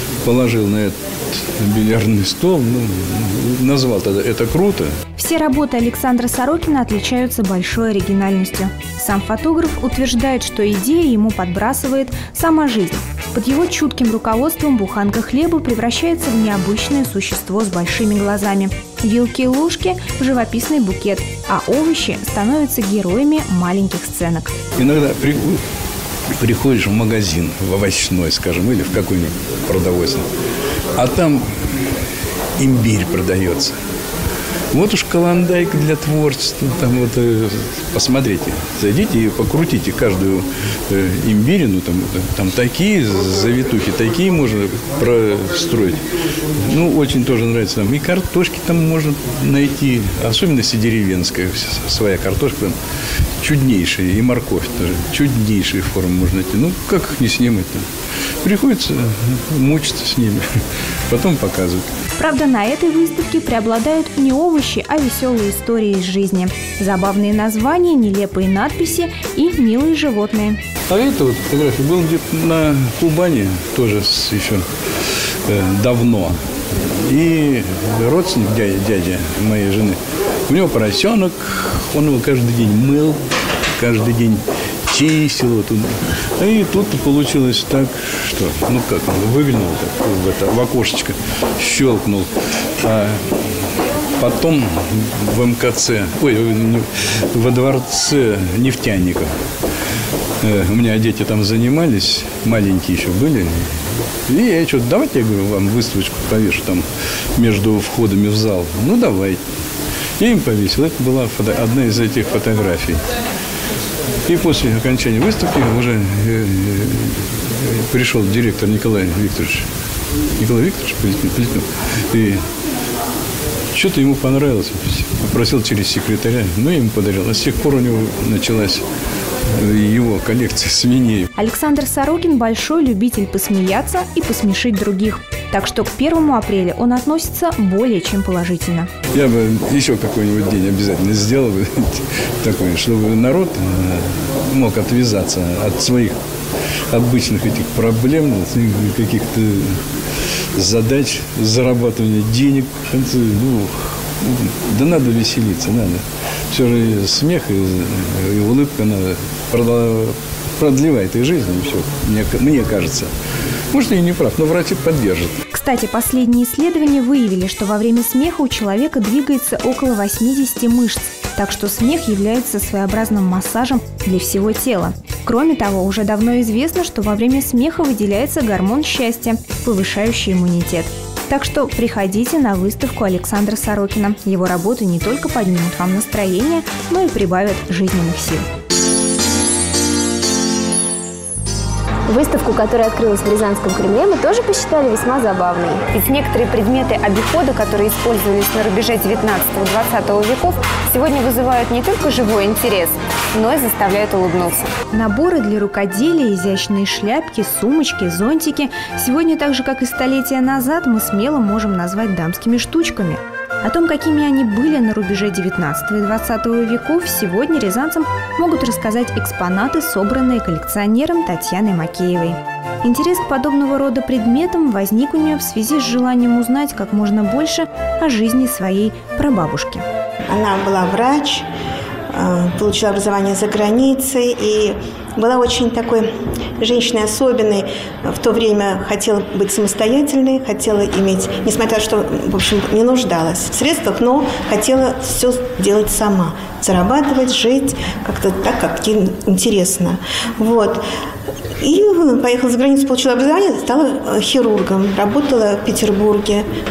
положил на этот бильярдный стол, ну, назвал тогда «Это круто». Все работы Александра Сорокина отличаются большой оригинальностью. Сам фотограф утверждает, что идея ему подбрасывает сама жизнь. Под его чутким руководством буханка хлеба превращается в необычное существо с большими глазами. Вилки и ложки – в живописный букет, а овощи становятся героями маленьких сценок. Иногда при- приходишь в магазин, в овощной, скажем, или в какой-нибудь продовольственный, а там имбирь продается. Вот уж каландайка для творчества. Там вот, э, посмотрите, зайдите и покрутите каждую э, имбирину. Там, э, там такие завитухи, такие можно простроить. Ну, очень тоже нравится. Там и картошки там можно найти. Особенности деревенская вся своя картошка. Чуднейшая. И морковь тоже. Чуднейшие формы можно найти. Ну, как их не снимать-то? Приходится мучиться с ними. Потом показывать. Правда, на этой выставке преобладают не овощи, а веселые истории из жизни. Забавные названия, нелепые надписи и милые животные. А это вот фотография был где-то на Кубани, тоже с еще э, давно. И родственник дядя, дядя моей жены, у него поросенок, он его каждый день мыл, каждый день чистил. Вот он. И тут получилось так, что, ну как, он выглянул так в, это, в окошечко, щелкнул. А потом в МКЦ, ой, во дворце нефтяников. Э, у меня дети там занимались, маленькие еще были. И я что, давайте, я говорю, вам выставочку повешу там между входами в зал. Ну, давай. Я им повесил. Это была фото, одна из этих фотографий. И после окончания выставки уже э, э, пришел директор Николай Викторович. Николай Викторович Плетнев. И что-то ему понравилось. Попросил через секретаря. Ну, я ему подарил. А с тех пор у него началась его коллекция свиней. Александр Сорокин – большой любитель посмеяться и посмешить других. Так что к первому апреля он относится более чем положительно. Я бы еще какой-нибудь день обязательно сделал бы такой, чтобы народ э, мог отвязаться от своих обычных этих проблем, каких-то задач, зарабатывания денег. Ну, да надо веселиться, надо. Все же смех и, и улыбка надо продлевает и жизнь, и все, мне, мне кажется. Может, я не прав, но врачи поддержат. Кстати, последние исследования выявили, что во время смеха у человека двигается около 80 мышц, так что смех является своеобразным массажем для всего тела. Кроме того, уже давно известно, что во время смеха выделяется гормон счастья, повышающий иммунитет. Так что приходите на выставку Александра Сорокина. Его работы не только поднимут вам настроение, но и прибавят жизненных сил. Выставку, которая открылась в Рязанском Кремле, мы тоже посчитали весьма забавной. Ведь некоторые предметы обихода, которые использовались на рубеже 19-20 веков, сегодня вызывают не только живой интерес, но и заставляют улыбнуться. Наборы для рукоделия, изящные шляпки, сумочки, зонтики сегодня так же, как и столетия назад, мы смело можем назвать дамскими штучками – о том, какими они были на рубеже 19 и 20 веков, сегодня рязанцам могут рассказать экспонаты, собранные коллекционером Татьяной Макеевой. Интерес к подобного рода предметам возник у нее в связи с желанием узнать как можно больше о жизни своей прабабушки. Она была врач, э, получила образование за границей и была очень такой женщиной особенной. В то время хотела быть самостоятельной, хотела иметь, несмотря на то, что, в общем, не нуждалась в средствах, но хотела все делать сама. Зарабатывать, жить как-то так, как ей интересно. Вот. И поехала за границу, получила образование, стала хирургом, работала в Петербурге,